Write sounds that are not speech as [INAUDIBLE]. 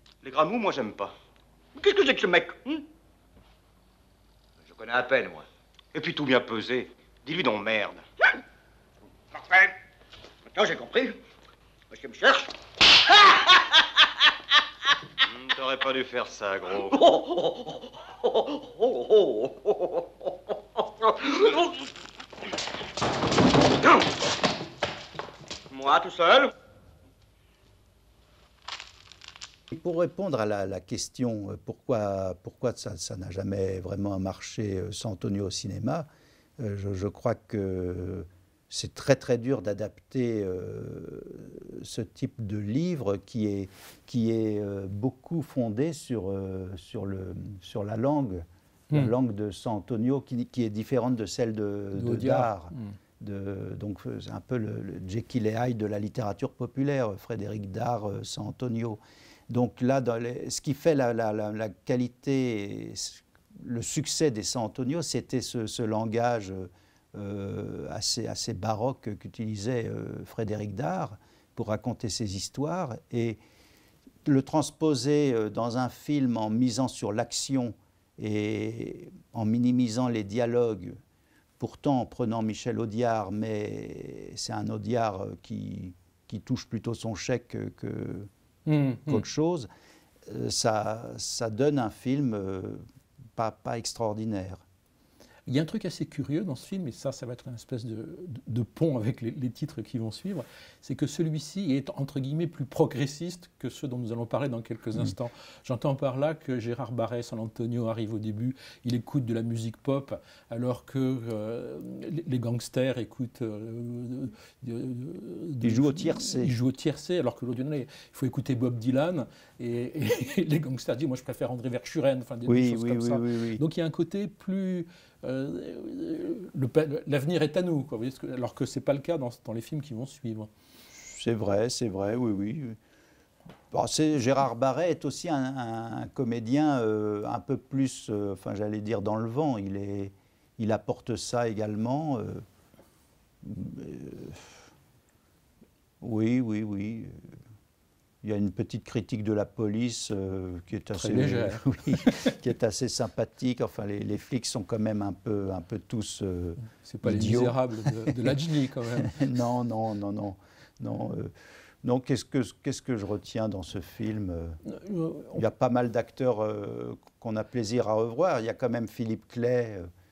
Les gras mous, moi, j'aime pas. Qu'est-ce que c'est que ce mec hein? Je connais à peine, moi. Et puis tout bien pesé. Dis-lui donc merde. Parfait. Maintenant, j'ai compris. Monsieur me cherche. Hmm, T'aurais pas dû faire ça, gros. [LAUGHS] Moi, tout seul Et Pour répondre à la, la question euh, pourquoi, pourquoi ça ça n'a jamais vraiment marché euh, sans Antonio au cinéma, euh, je, je crois que c'est très très dur d'adapter euh, ce type de livre qui est, qui est euh, beaucoup fondé sur, euh, sur, le, sur la langue, la Hmm. langue de San Antonio qui, qui est différente de celle de, De. Dard. Hmm. De- donc un peu le, le Jekyll et Hyde de la littérature populaire, Frédéric Dard, euh, San Antonio. Donc là, ce qui fait la, qualité, le succès des San Antonio, c'était ce, langage euh, assez, baroque qu'utilisait euh, Frédéric Dard pour raconter ses histoires. Et le transposer dans un film en misant sur l'action et en minimisant les dialogues, pourtant en prenant Michel Audiard, mais c'est un Audiard euh, qui, qui touche plutôt son chèque que, Hum, qu'autre hum. chose, euh, ça, ça donne un film euh, pas, pas extraordinaire. Il y a un truc assez curieux dans ce film, et ça, ça va être une espèce de, de- de pont avec les, les titres qui vont suivre, c'est que celui-ci est entre guillemets plus progressiste que ceux dont nous allons parler dans quelques Mm. instants. J'entends par là que Gérard Barret, San Antonio arrive au début, il écoute de la musique pop, alors que euh, les- gangsters écoutent. euh, de- Ils jouent au tiercé. Ils jouent au tiercé, alors que non, il faut écouter Bob Dylan, et, et les gangsters disent moi je préfère André Verschuren, enfin des, des Oui, choses oui, comme oui, ça. Donc il y a un côté plus. Euh, L'avenir est à nous, alors que ce n'est pas le cas dans, les films qui vont suivre. C'est vrai, c'est vrai, oui, oui. Gérard Barret est aussi un, comédien euh, un peu plus, euh, enfin j'allais dire, dans le vent. Il, est, il apporte ça également. Oui, oui, oui. Il y a une petite critique de la police qui est assez légère, [LAUGHS] oui, qui est assez sympathique. Enfin, les, les, flics sont quand même un peu, un peu tous. C'est pas idiots. les misérables de, de l'Ajni quand même. [LAUGHS] non, non, non, non, non. Donc, qu'est-ce que, qu'est-ce que je retiens dans ce film Il y a pas mal d'acteurs euh, qu'on a plaisir à revoir. Il y a quand même Philippe Clay euh,